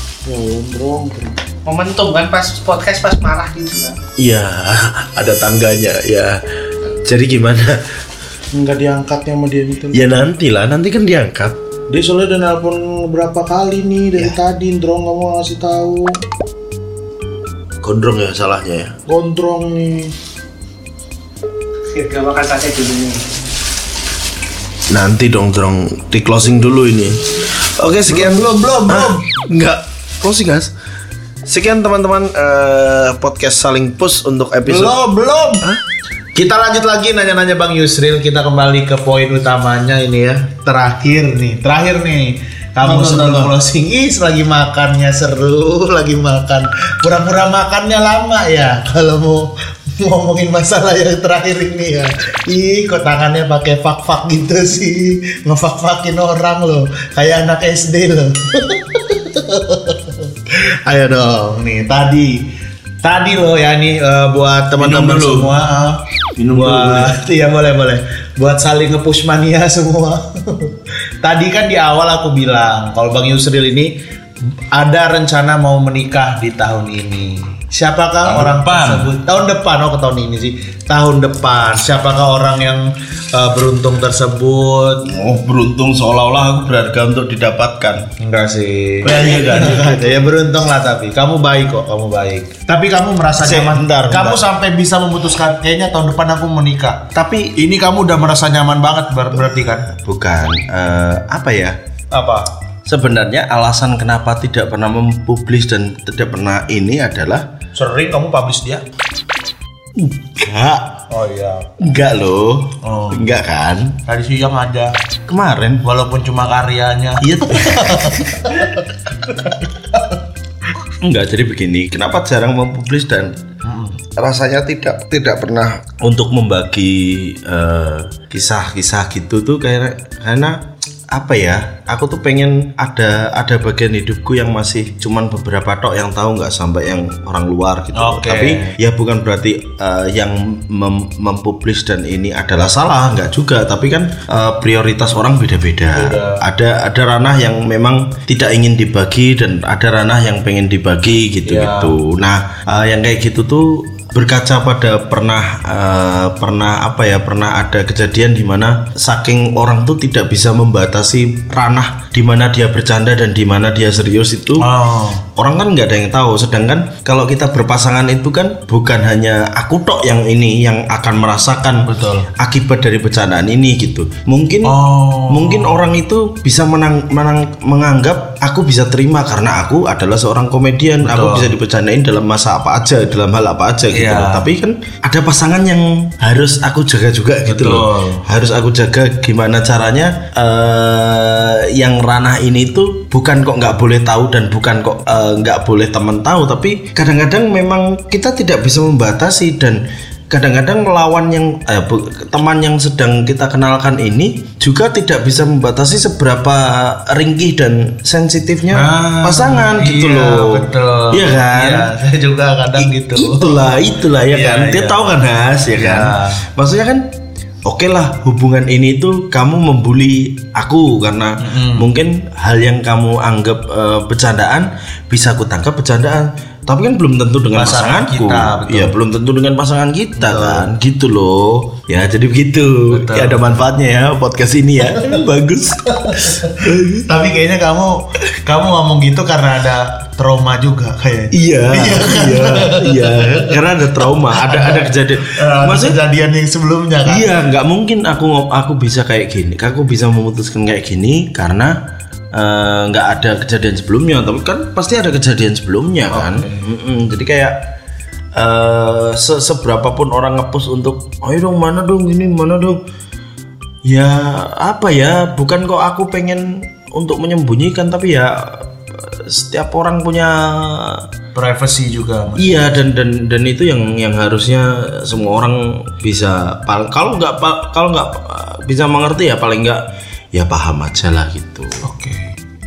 Ya Allah, Drong. momentum kan pas podcast pas marah gitu kan Iya, ada tangganya ya. Jadi gimana? Enggak diangkatnya sama dia itu. Ya nantilah, nanti kan diangkat. Dia soalnya udah nelpon berapa kali nih dari Ya. tadi Drong kamu nggak ngasih tahu. Gondrong ya salahnya ya. Gondrong nih. gak bakal selesai dulu nih Nanti dong, drong di closing dulu ini. Oke, sekian belum belum belum. Enggak. Closing, guys. Sekian teman-teman eh, podcast saling push untuk episode Belum, belum. Kita lanjut lagi nanya-nanya Bang Yusril. Kita kembali ke poin utamanya ini ya. Terakhir nih, terakhir nih. Kamu sebelum closing is lagi makannya seru, lagi makan. Pura-pura makannya lama ya. Kalau mau ngomongin masalah yang terakhir ini ya. Ih, kok tangannya pakai fak-fak gitu sih. Ngefak-fakin orang loh. Kayak anak SD loh. Ayo dong, nih tadi tadi loh ya nih eh, buat teman-teman Minum dulu. semua. ah. Minum dulu, buat iya boleh boleh. Buat saling ngepush mania semua. tadi kan di awal aku bilang kalau Bang Yusril ini ada rencana mau menikah di tahun ini. Siapakah Tahun orang depan. tersebut? Tahun depan, oh ke tahun ini sih. Tahun depan, siapakah orang yang eh, beruntung tersebut? Oh beruntung seolah-olah aku berharga untuk didapatkan. Enggak sih. Bayangin kan? Enggak ada, ya beruntung lah tapi kamu baik kok kamu baik tapi kamu merasa Sih, nyaman bentar, kamu bentar. sampai bisa memutuskan kayaknya tahun depan aku menikah tapi ini kamu udah merasa nyaman banget ber- berarti kan Bukan eh, apa ya? apa Sebenarnya alasan kenapa tidak pernah mempublis dan tidak pernah ini adalah sering kamu publish dia enggak, oh iya enggak loh, Oh. enggak kan? tadi siang ada Kemarin walaupun cuma karyanya Iya. Enggak, jadi begini. Kenapa jarang mempublis dan rasanya tidak tidak pernah untuk membagi eh, kisah-kisah gitu tuh kayak karena apa ya? Aku tuh pengen ada ada bagian hidupku yang masih cuman beberapa tok yang tahu nggak sampai yang orang luar gitu. Oke. Tapi ya bukan berarti eh, yang mem- mempublis dan ini adalah salah nggak juga tapi kan eh, prioritas orang beda-beda ada ada ranah yang memang tidak ingin dibagi dan ada ranah yang pengen dibagi gitu gitu nah eh, yang kayak gitu tuh berkaca pada pernah eh, pernah apa ya pernah ada kejadian di mana saking orang tuh tidak bisa membatasi ranah di mana dia bercanda dan di mana dia serius itu oh orang kan nggak ada yang tahu sedangkan kalau kita berpasangan itu kan bukan hanya aku tok yang ini yang akan merasakan Betul. akibat dari bercandaan ini gitu mungkin Oh. mungkin orang itu bisa menang, menang- menganggap aku bisa terima karena aku adalah seorang komedian aku bisa dibercandain dalam masa apa aja dalam hal apa aja gitu Iya. loh. tapi kan ada pasangan yang harus aku jaga juga Betul. gitu loh harus aku jaga gimana caranya eh yang ranah ini tuh bukan kok nggak boleh tahu dan bukan kok eh, nggak boleh teman tahu tapi kadang-kadang memang kita tidak bisa membatasi dan kadang-kadang lawan yang eh, bu- teman yang sedang kita kenalkan ini juga tidak bisa membatasi seberapa ringkih dan sensitifnya Ah, pasangan gitu iya, loh betul iya kan Iya, saya juga kadang I- gitu Itulah, itulah ya Iya, kan. Dia iya. tahu kan Has ya kan. Iya. Maksudnya kan Oke lah hubungan ini tuh kamu membuli aku karena mungkin hal yang kamu anggap eh, bercandaan bisa aku tangkap bercandaan tapi kan belum tentu dengan Pasangan pasanganku kita, betul. ya belum tentu dengan pasangan kita kan gitu loh ya jadi begitu Ya, ada manfaatnya ya podcast ini ya bagus tapi kayaknya kamu kamu ngomong gitu karena ada trauma juga kayaknya iya iya iya karena ada trauma ada ada kejadian Eh, maksudnya kejadian yang sebelumnya kan Iya, nggak mungkin aku ngom- aku bisa kayak gini. Aku bisa memutuskan kayak gini karena eh, nggak ada kejadian sebelumnya. Tapi kan pasti ada kejadian sebelumnya kan. Mm-mm, jadi kayak eh se- seberapa pun orang ngepost untuk, ayo dong mana dong ini mana dong. Ya apa ya? Bukan kok aku pengen untuk menyembunyikan, tapi ya eh, setiap orang punya privacy juga Iya dan dan dan itu yang yang harusnya semua orang bisa pal- kalau nggak pal- kalau nggak uh, bisa mengerti ya paling nggak ya paham aja lah gitu. Oke.